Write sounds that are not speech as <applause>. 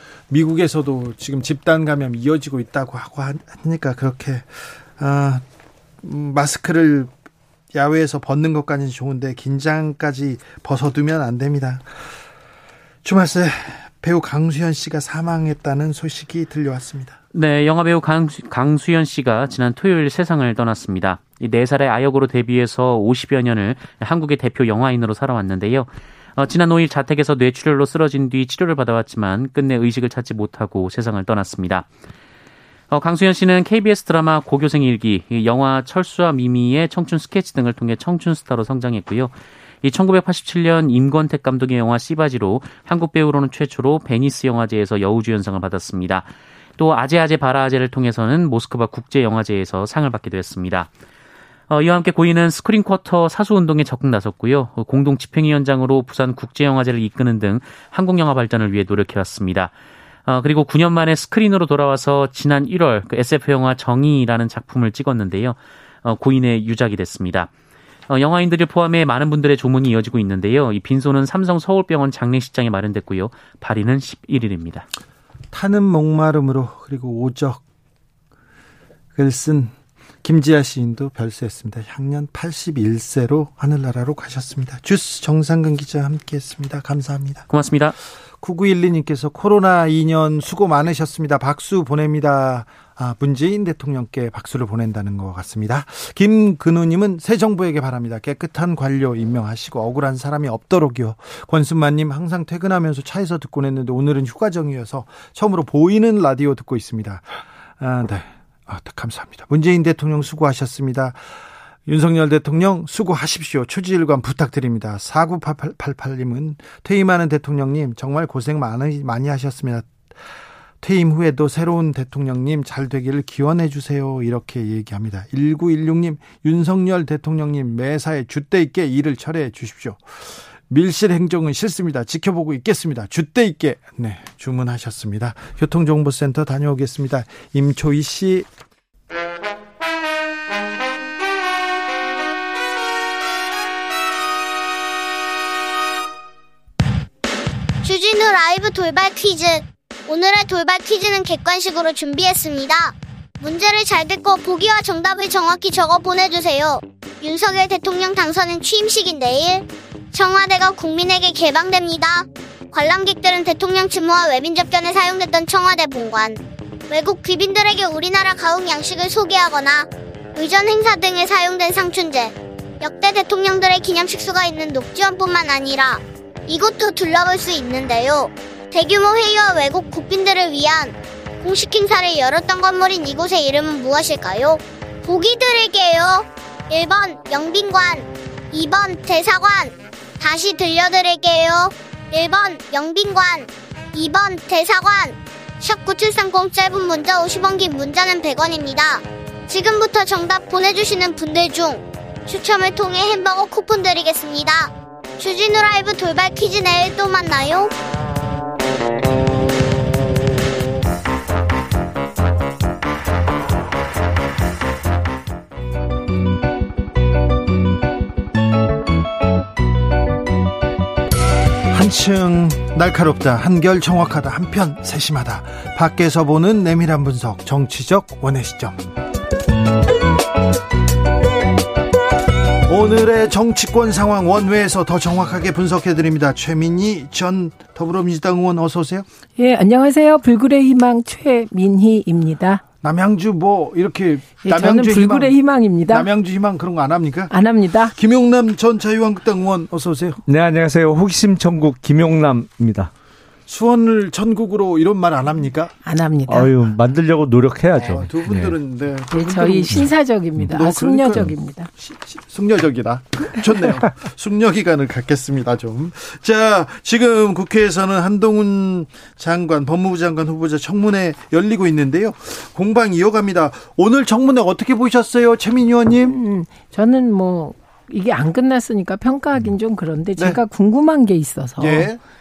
미국에서도 지금 집단 감염 이어지고 있다고 하고 하니까 그렇게 아, 음, 마스크를 야외에서 벗는 것까지는 좋은데 긴장까지 벗어두면 안 됩니다. 주말 새 배우 강수현 씨가 사망했다는 소식이 들려왔습니다. 네, 영화 배우 강수, 강수현 씨가 지난 토요일 세상을 떠났습니다. 4살의 아역으로 데뷔해서 50여 년을 한국의 대표 영화인으로 살아왔는데요. 어, 지난 5일 자택에서 뇌출혈로 쓰러진 뒤 치료를 받아왔지만 끝내 의식을 찾지 못하고 세상을 떠났습니다. 어, 강수현 씨는 KBS 드라마 고교생 일기, 영화 철수와 미미의 청춘 스케치 등을 통해 청춘 스타로 성장했고요. 이 1987년 임권택 감독의 영화 씨바지로 한국 배우로는 최초로 베니스 영화제에서 여우주연상을 받았습니다. 또 아재 아재 바라 아재를 통해서는 모스크바 국제영화제에서 상을 받기도 했습니다. 어, 이와 함께 고인은 스크린 쿼터 사수 운동에 적극 나섰고요. 공동 집행위원장으로 부산 국제영화제를 이끄는 등 한국 영화 발전을 위해 노력해왔습니다. 어, 그리고 9년 만에 스크린으로 돌아와서 지난 1월 그 SF 영화 정의라는 작품을 찍었는데요. 어, 고인의 유작이 됐습니다. 어, 영화인들을 포함해 많은 분들의 조문이 이어지고 있는데요. 이 빈소는 삼성 서울병원 장례식장에 마련됐고요. 발인은 11일입니다. 타는 목마름으로 그리고 오적을 쓴 김지아 시인도 별세했습니다. 향년 81세로 하늘나라로 가셨습니다. 주스 정상근 기자 함께했습니다. 감사합니다. 고맙습니다. 9912님께서 코로나 2년 수고 많으셨습니다. 박수 보냅니다. 아, 문재인 대통령께 박수를 보낸다는 것 같습니다. 김근우님은 새 정부에게 바랍니다. 깨끗한 관료 임명하시고 억울한 사람이 없도록요. 권순만님 항상 퇴근하면서 차에서 듣곤 했는데 오늘은 휴가정이어서 처음으로 보이는 라디오 듣고 있습니다. 아, 네. 아, 감사합니다. 문재인 대통령 수고하셨습니다. 윤석열 대통령 수고하십시오. 초지일관 부탁드립니다. 4988님은 퇴임하는 대통령님 정말 고생 많이, 많이 하셨습니다. 퇴임 후에도 새로운 대통령님 잘 되기를 기원해 주세요. 이렇게 얘기합니다. 1916님, 윤석열 대통령님 매사에 주대 있게 일을 철회해 주십시오. 밀실 행정은 싫습니다. 지켜보고 있겠습니다. 주대 있게 네 주문하셨습니다. 교통정보센터 다녀오겠습니다. 임초희 씨. 주진우 라이브 돌발 퀴즈. 오늘의 돌발 퀴즈는 객관식으로 준비했습니다. 문제를 잘 듣고 보기와 정답을 정확히 적어 보내주세요. 윤석열 대통령 당선은 취임식인 내일. 청와대가 국민에게 개방됩니다. 관람객들은 대통령 직무와 외빈 접견에 사용됐던 청와대 본관, 외국 귀빈들에게 우리나라 가흥 양식을 소개하거나 의전 행사 등에 사용된 상춘제, 역대 대통령들의 기념식수가 있는 녹지원뿐만 아니라 이곳도 둘러볼 수 있는데요. 대규모 회의와 외국 국빈들을 위한 공식 행사를 열었던 건물인 이곳의 이름은 무엇일까요? 보기 드릴게요. 1번 영빈관, 2번 대사관, 다시 들려드릴게요. 1번 영빈관, 2번 대사관. 샵9730 짧은 문자 50원 긴 문자는 100원입니다. 지금부터 정답 보내주시는 분들 중 추첨을 통해 햄버거 쿠폰 드리겠습니다. 주진우 라이브 돌발 퀴즈 내일 또 만나요. 한층 날카롭다 한결 정확하다 한편 세심하다 밖에서 보는 내밀한 분석 정치적 원의 시점 오늘의 정치권 상황 원회에서 더 정확하게 분석해 드립니다. 최민희 전 더불어민주당 의원 어서 오세요. 예, 안녕하세요. 불굴의 희망 최민희입니다. 남양주 뭐 이렇게 예, 남양주 불굴의 희망, 입니다 남양주 희망 그런 거 안 합니까? 안 합니다. 김용남 전 자유한국당 의원 어서 오세요. 네, 안녕하세요. 호기심 천국 김용남입니다. 수원을 전국으로 이런 말 안 합니까? 안 합니다. 아유, 만들려고 노력해야죠. 어, 두 분들은 네. 네, 두 분들은 저희 신사적입니다. 아, 숙녀적입니다. 시, 시, 숙녀적이다. 좋네요. <laughs> 숙녀 기간을 갖겠습니다, 좀. 자, 지금 국회에서는 한동훈 장관, 법무부 장관 후보자 청문회 열리고 있는데요. 공방 이어갑니다. 오늘 청문회 어떻게 보셨어요, 최민 의원님? 음, 저는 뭐 이게 안 끝났으니까 평가하긴 좀 그런데 네. 제가 궁금한 게 있어서 예.